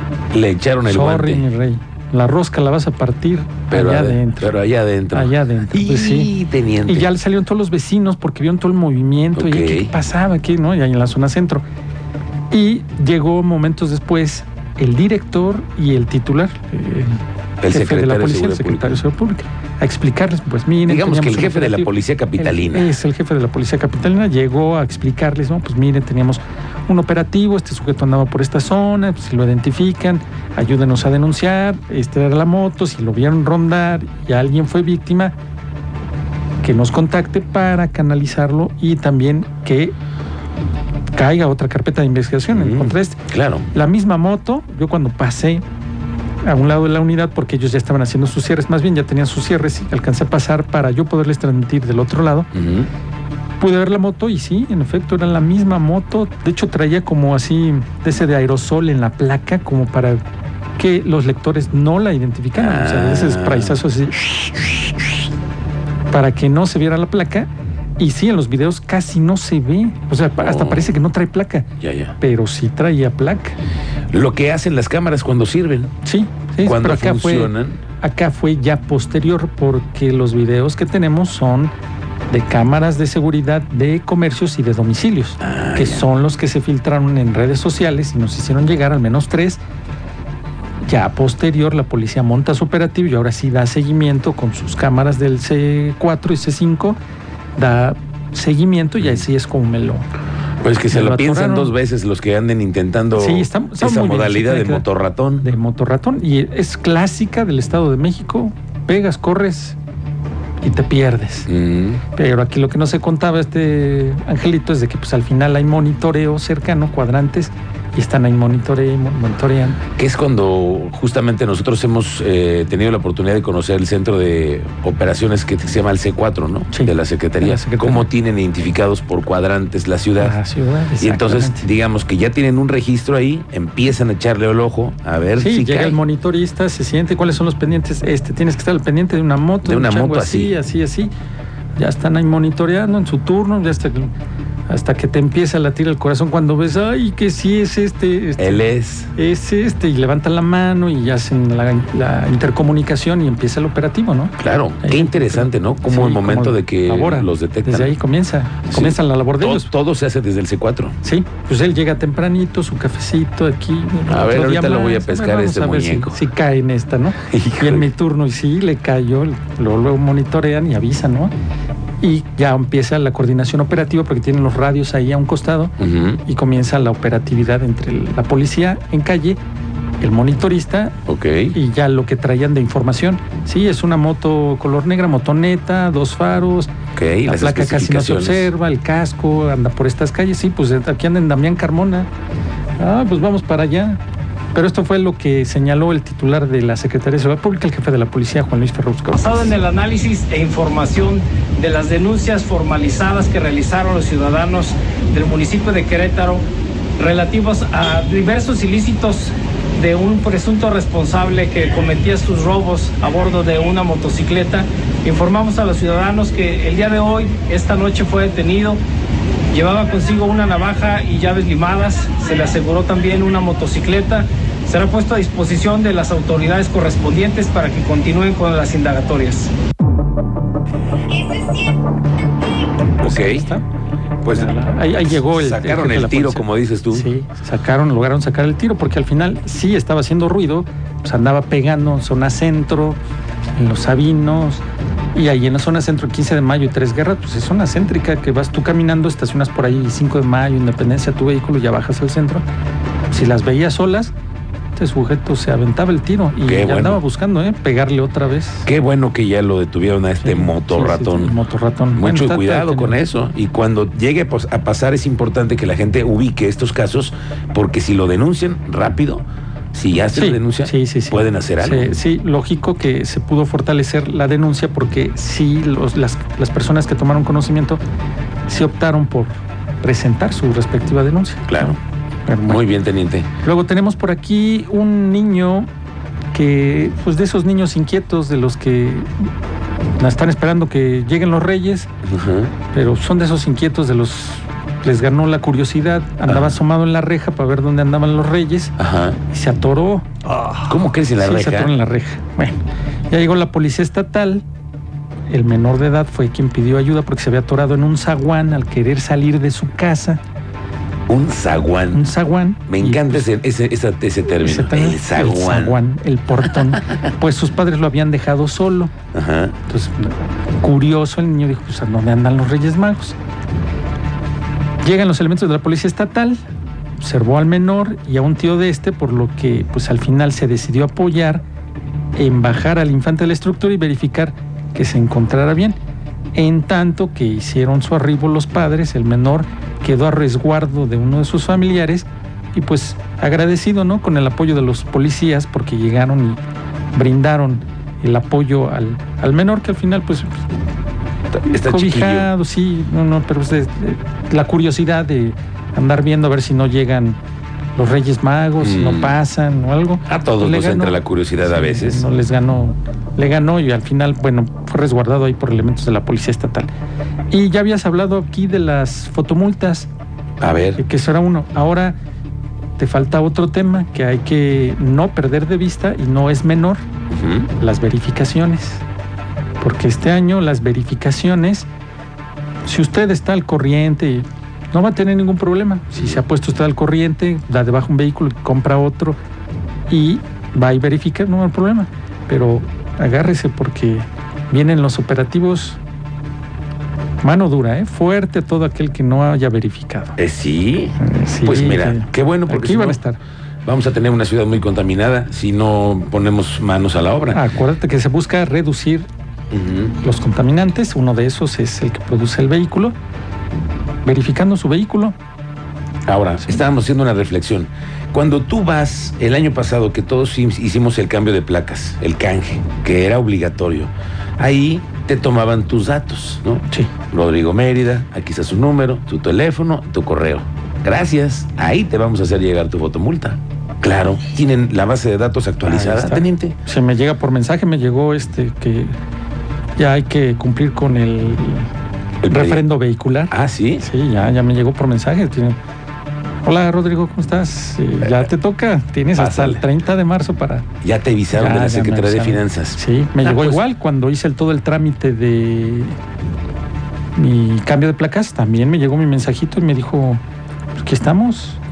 le echaron el sorry mi guante. rey, la rosca la vas a partir Pero allá ade- adentro. Pero allá adentro. Allá adentro, Y pues sí. teniente. Y ya le salieron todos los vecinos porque vieron todo el movimiento Ok. y qué pasaba aquí, ¿no? Y ahí en la zona centro. Y llegó momentos después el director y el titular, el el jefe secretario de la policía, el de Seguridad secretario de Pública. Seguridad Pública, a explicarles, pues miren. Digamos que teníamos el un jefe de la operativo- policía capitalina. el- es el jefe de la policía capitalina, llegó a explicarles, ¿no? Pues miren, teníamos un operativo, este sujeto andaba por esta zona, pues, si lo identifican, ayúdenos a denunciar, este era la moto, si lo vieron rondar y alguien fue víctima, que nos contacte para canalizarlo y también que caiga otra carpeta de investigación Mm. en contra de este. Claro. La misma moto, yo cuando pasé a un lado de la unidad, porque ellos ya estaban haciendo sus cierres, más bien ya tenían sus cierres, y alcancé a pasar para yo poderles transmitir del otro lado. Ujú. Pude ver la moto y sí, en efecto, era la misma moto. De hecho, traía como así, de ese de aerosol en la placa, como para que los lectores no la identificaran. O sea, de ese Ah. sprayzazo así. Para que no se viera la placa. Y sí, en los videos casi no se ve. O sea, pa- hasta Oh. parece que no trae placa. Ya, ya. Pero sí traía placa. Lo que hacen las cámaras cuando sirven, Sí, sí. cuando pero acá funcionan. fue, acá fue ya posterior porque los videos que tenemos son de cámaras de seguridad de comercios y de domicilios, Ah, que ya. son los que se filtraron en redes sociales y nos hicieron llegar al menos tres. Ya posterior la policía monta su operativo y ahora sí da seguimiento con sus cámaras del C4 y C5, da seguimiento y así es como me lo... Pues que se Me lo lo piensan atoraron. dos veces los que anden intentando Sí, está- esa está muy bien, sí, modalidad tiene de que dar- motorratón. de motorratón y es clásica del Estado de México. Pegas, corres y te pierdes. Mm. Pero aquí lo que no se contaba este angelito es de que pues al final hay monitoreo cercano, cuadrantes, y están ahí monitoreando, mon- monitoreando. que es cuando justamente nosotros hemos eh, tenido la oportunidad de conocer el centro de operaciones que se llama el C4, ¿no? Sí. de la Secretaría. De la Secretaría. Cómo tienen identificados por cuadrantes la ciudad. la ciudad, Y entonces, exactamente. digamos que ya tienen un registro ahí, empiezan a echarle el ojo a ver Sí, si llega cae. el monitorista, se siente cuáles son los pendientes. Este, tienes que estar al pendiente de una moto, De una un chango moto así, así, así. Ya están ahí monitoreando en su turno, ya hasta que, hasta que te empieza a latir el corazón cuando ves, ay, que sí es este, este, Él es. es este, y levantan la mano y hacen la, la intercomunicación y empieza el operativo, ¿no? Claro, Ahí qué está. interesante, ¿no? Como Sí, el momento como de que labora. los detectan. Desde ahí comienza, Sí. comienza la labor de todo, ellos. todo se hace desde el C4. Sí, pues él llega tempranito, su cafecito aquí. A otro ver, día ahorita lo más. voy a pescar vamos ese a ver si- muñeco. Si, cae en esta, ¿no? Y Híjole. en mi turno, y sí, le cayó, luego, luego monitorean y avisan, ¿no? Y ya empieza la coordinación operativa porque tienen los radios ahí a un costado Ujú, y comienza la operatividad entre el- la policía en calle, el monitorista Ok. y ya lo que traían de información. Sí, es una moto color negra, motoneta, dos faros, Ok, la las placa casi no se especificaciones. observa, el casco anda por estas calles. Sí, pues aquí anda en Damián Carmona. Ah, pues vamos para allá. Pero esto fue lo que señaló el titular de la Secretaría de Seguridad Pública, el jefe de la policía, Juan Luis Ferrusco. Basado en el análisis e información de las denuncias formalizadas que realizaron los ciudadanos del municipio de Querétaro relativos a diversos ilícitos de un presunto responsable que cometía sus robos a bordo de una motocicleta, informamos a los ciudadanos que el día de hoy, esta noche, fue detenido Llevaba consigo una navaja y llaves limadas. Se le aseguró también una motocicleta. Será puesto a disposición de las autoridades correspondientes para que continúen con las indagatorias. Ok. ¿Está? Pues Ahí, ahí llegó el. sacaron jefe de el la tiro, policía. como dices tú. Sí, sacaron, lograron sacar el tiro porque al final sí estaba haciendo ruido, pues andaba pegando en zona centro, en los Sabinos, y ahí en la zona centro 15 de mayo y Tres Guerras, pues es zona céntrica que vas tú caminando, estacionas por ahí 5 de mayo, Independencia, tu vehículo, ya bajas al centro. Si las veías solas, este sujeto se aventaba el tiro y Qué ya bueno. andaba buscando, ¿eh? Pegarle otra vez. Qué bueno que ya lo detuvieron a este Sí, motorratón. sí, sí, motorratón. Bueno, Mucho está cuidado con detenido. eso. Y cuando llegue pues, a pasar es importante que la gente ubique estos casos, porque si lo denuncian rápido, si ya se Sí, lo denuncia, sí, sí, sí. pueden hacer algo. Sí, sí, lógico que se pudo fortalecer la denuncia porque sí, los- las, las personas que tomaron conocimiento sí optaron por presentar su respectiva denuncia. Claro. Pero bueno. Muy bien, teniente. Luego tenemos por aquí un niño que, pues de esos niños inquietos, de los que están esperando que lleguen los reyes, Ujú. pero son de esos inquietos, de los les ganó la curiosidad, andaba Ah. asomado en la reja para ver dónde andaban los reyes Ajá. y se atoró. ¿Cómo crees en la Sí, se reja? atoró en la reja. Bueno, ya llegó la policía estatal. El menor de edad fue quien pidió ayuda porque se había atorado en un zaguán al querer salir de su casa. Un Un zaguán. zaguán. Me Y, encanta pues, ese, ese- esa- ese se término. tra- El zaguán. El zaguán, el portón. pues sus padres lo habían dejado solo. Ajá. Entonces, curioso, el niño dijo, pues, ¿a dónde andan los Reyes Magos? Llegan los elementos de la policía estatal, observó al menor y a un tío de este, por lo que pues al final se decidió apoyar en bajar al infante de la estructura y verificar que se encontrara bien. En tanto que hicieron su arribo los padres, el menor quedó a resguardo de uno de sus familiares y pues agradecido, ¿no? Con el apoyo de los policías porque llegaron y brindaron el apoyo al, al menor que al final pues Está chiquillo. cobijado, sí, no, no, pero pues, es, eh, la curiosidad de andar viendo a ver si no llegan los Reyes Magos, si Mm. no pasan o algo. A todos Pues le nos ganó. entra la curiosidad a Sí, veces. No les ganó, le ganó y al final, bueno, fue resguardado ahí por elementos de la policía estatal. Y ya habías hablado aquí de las fotomultas, A ver. eh, que eso era uno. Ahora te falta otro tema que hay que no perder de vista y no es menor, Ujú. las verificaciones. Porque este año las verificaciones, si usted está al corriente, no va a tener ningún problema. Si se ha puesto usted al corriente, da de baja un vehículo, compra otro y va y verifica, no hay problema. Pero agárrese porque vienen los operativos mano dura, ¿eh? fuerte a todo aquel que no haya verificado. Eh, sí. Sí, Pues mira, sí. qué bueno porque aquí si van no- a estar. Vamos a tener una ciudad muy contaminada si no ponemos manos a la obra. Acuérdate que se busca reducir Ujú. los contaminantes, uno de esos es el que produce el vehículo, verificando su vehículo. Ahora, estábamos haciendo una reflexión. Cuando tú vas, el año pasado que todos him- hicimos el cambio de placas, el canje, que era obligatorio, ahí te tomaban tus datos, ¿no? Sí. Rodrigo Mérida, aquí está su número, tu teléfono, tu correo. Gracias, ahí te vamos a hacer llegar tu fotomulta. Claro, tienen la base de datos Ahí actualizada, está. teniente. Se me llega por mensaje, me llegó este que ya hay que cumplir con el, El refrendo vehicular. Ah, sí. Sí, ya, ya me llegó por mensaje. tiene- Hola Rodrigo, ¿cómo estás? Eh, ya te toca. Tienes hasta Pásale. el 30 de marzo para. Ya te avisaron Ya, de la ya me Secretaría de avisaron. Finanzas. Sí, me Ah, llegó pues. igual cuando hice el, todo el trámite de mi cambio de placas. También me llegó mi mensajito y me dijo: "Pues, Aquí estamos,